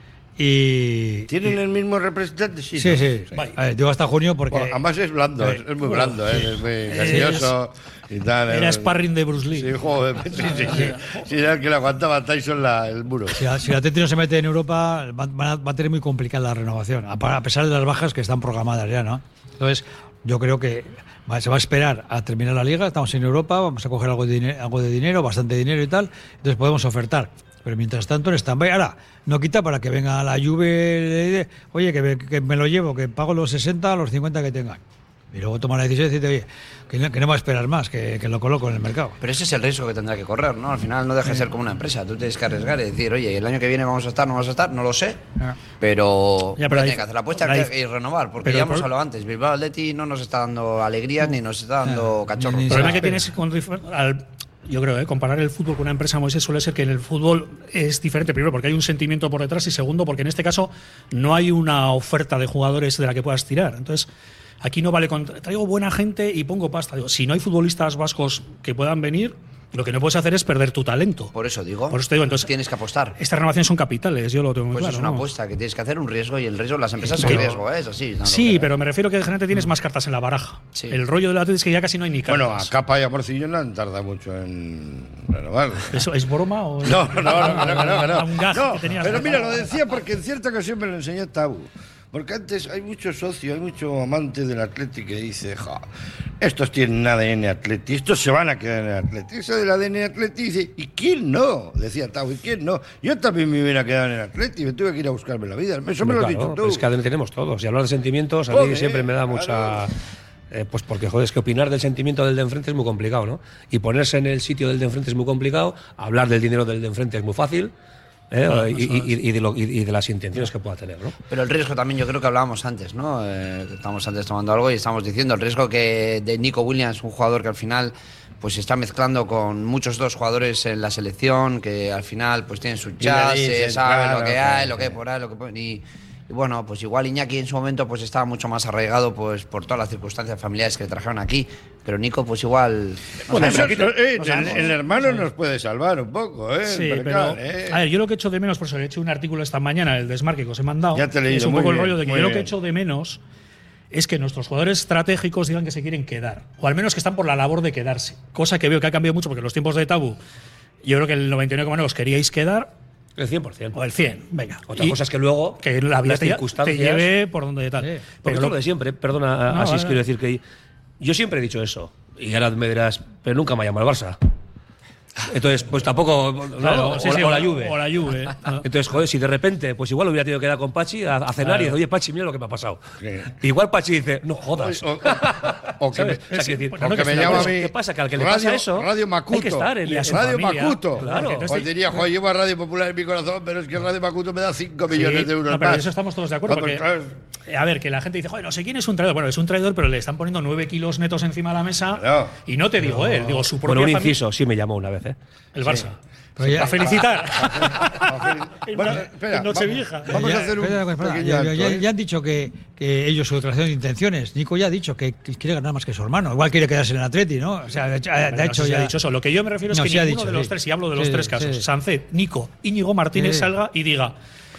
Y. ¿Tienen el mismo representante? Sí, Sí, ¿no? sí. Eh, A ver, digo hasta junio porque. Bueno, además es blando, es, es muy blando, ¿eh? es muy cariñoso y tal. Era eh. sparring de Bruce Lee. Sí, joder, sí, sí, sí. Sí, era el que le aguantaba Tyson la- el muro. Si la, si el Atleti no se mete en Europa, va, van a, va a tener muy complicada la renovación, a, pa- a pesar de las bajas que están programadas ya, ¿no? Entonces, yo creo que va- se va a esperar a terminar la liga, estamos en Europa, vamos a coger algo de, dine- algo de dinero, bastante dinero y tal, entonces podemos ofertar. Pero mientras tanto, en stand-by, ahora, no quita para que venga la Juve, de- de- oye, que me, que me lo llevo, que pago los 60, los 50 que tengan. Y luego tomar la decisión y decirte, oye, que no, que no va a esperar más, que, que lo coloco en el mercado. Pero ese es el riesgo que tendrá que correr, ¿no? Al final no deja de ser como una empresa. Tú tienes que arriesgar y decir, oye, el año que viene vamos a estar, no vamos a estar, no lo sé. Ah. Pero, Ya, pero pero ahí- tiene que hacer la apuesta ahí- y renovar, porque pero ya el hemos pro- hablado antes. Bilbao Atleti no nos está dando alegrías ni nos está dando Ah, cachorros. ni- ni- El problema que Espera. tienes con rif- al- yo creo, ¿eh? comparar el fútbol con una empresa como ese suele ser que en el fútbol es diferente. Primero, porque hay un sentimiento por detrás y segundo, porque en este caso no hay una oferta de jugadores de la que puedas tirar. Entonces, aquí no vale con traigo buena gente y pongo pasta. Digo, si no hay futbolistas vascos que puedan venir, lo que no puedes hacer es perder tu talento. Por eso digo. Por eso te digo, entonces- Tienes que apostar. Estas renovaciones son capitales, yo lo tengo muy Pues claro. es una vamos. apuesta que tienes que hacer un riesgo y el riesgo, las empresas son Pero- riesgo, ¿eh? es así. no lo Sí, creas. pero me refiero que de generalmente tienes más cartas en la baraja. Sí. El rollo del Atlético es que ya casi no hay ni cartas. Bueno, a Capa y a Morcillo no han tardado mucho en renovar. ¿Eso es broma o No, no, no, no, no, no, no. Un gag No, que tenías pero mira, lo decía porque en cierta ocasión me lo enseñó Tabu. Porque antes hay mucho socio, hay mucho amante del Atleti que dice, "Ja, estos tienen ADN Atleti, estos se van a quedar en el Atleti. Eso del ADN Atleti dice, ¿y quién no? Decía Tabu, ¿y quién no? Yo también me hubiera quedado en el Atleti, me tuve que ir a buscarme la vida. Eso me lo has Claro, dicho pero tú. Es que ADN tenemos todos. Y hablar de sentimientos a Joder, mí siempre me da mucha. claro. eh, pues porque, joder, es que opinar del sentimiento del de enfrente es muy complicado, ¿no? Y ponerse en el sitio del de enfrente es muy complicado. Hablar del dinero del de enfrente es muy fácil. ¿eh? y, y- y- y de lo- y- y de las intenciones que pueda tener, ¿no? Pero el riesgo también, yo creo que hablábamos antes, ¿no? Eh, estábamos antes tomando algo y estábamos diciendo el riesgo que de Nico Williams, un jugador que al final pues se está mezclando con muchos dos jugadores en la selección, que al final pues tienen su le chas, dicen, eh, saben claro, lo que claro, hay, lo que hay claro. por ahí, lo que pon- y, y bueno, pues igual Iñaki en su momento pues estaba mucho más arraigado pues por todas las circunstancias familiares que le trajeron aquí, pero Nico pues igual no Bueno, sabemos. eso- eh, no el, sabemos. el hermano nos puede salvar un poco, ¿eh? Sí, El pero. percal, ¿eh? A ver, yo lo que echo de menos, por eso he hecho un artículo esta mañana, el desmarque que os he mandado. Ya te he leído, Es un muy poco bien, el rollo de que yo muy lo que bien. echo de menos es que nuestros jugadores estratégicos digan que se quieren quedar. O al menos que están por la labor de quedarse. Cosa que veo que ha cambiado mucho porque en los tiempos de Tabú, yo creo que el 99,9 os queríais quedar El 100%. o el 100. Venga. Otra Y cosa es que luego que la vida las te, lle- te circunstancias. lleve por donde tal. Sí. Porque Pero esto es lo- lo de siempre, perdona, No, así vale. quiero decir que yo siempre he dicho eso. Y ahora me dirás, pero nunca me ha llamado el Barça. Entonces, pues tampoco. Claro, o, sí, o sí, la- o la Juve. O la Juve. Ah. Entonces, joder, si de repente, pues igual hubiera tenido que dar con Pachi a, a cenar y decir, oye, Pachi, mira lo que me ha pasado. Igual Pachi dice, no jodas. O, o- o que me, ¿Sabes? O sea, quiero decir, o no, que que me es una llama a cosa. mí. ¿Qué pasa? Que al que le radio, pasa eso, Radio Macuto. hay que estar en- y a su Radio familia. Macuto. Claro. Porque no estoy- Os diría, joder, llevo a Radio Popular en mi corazón, pero es que Radio Macuto me da 5 Sí, millones de euros no, pero más. de eso estamos todos de acuerdo. Vamos, porque, claro, eh, a ver, que la gente dice, joder, no sé quién es un traidor. Bueno, es un traidor, pero le están poniendo nueve kilos netos encima de la mesa. Claro. Y no te digo él, digo su propia Bueno, un familia. inciso, sí me llamó una vez, ¿eh? El Barça. Pero ya- A felicitar. Bueno, espera, en Nochevieja. vamos- Vamos Ya, a hacer un espera, espera, pequeño ya, ya- alto, ya- ¿eh? ya han dicho que, que ellos su declaración de intenciones. Nico ya ha dicho que que quiere ganar más que su hermano. Igual quiere quedarse en el Atleti, ¿no? O sea, ha, ha- Bueno, ha no hecho sé si ya. ha dicho eso. Lo que yo me refiero No, es que sí ha ninguno dicho, de los sí. tres, si hablo de los Sí, tres casos, sí. Sancet, Nico, Íñigo Martínez Sí. salga y diga.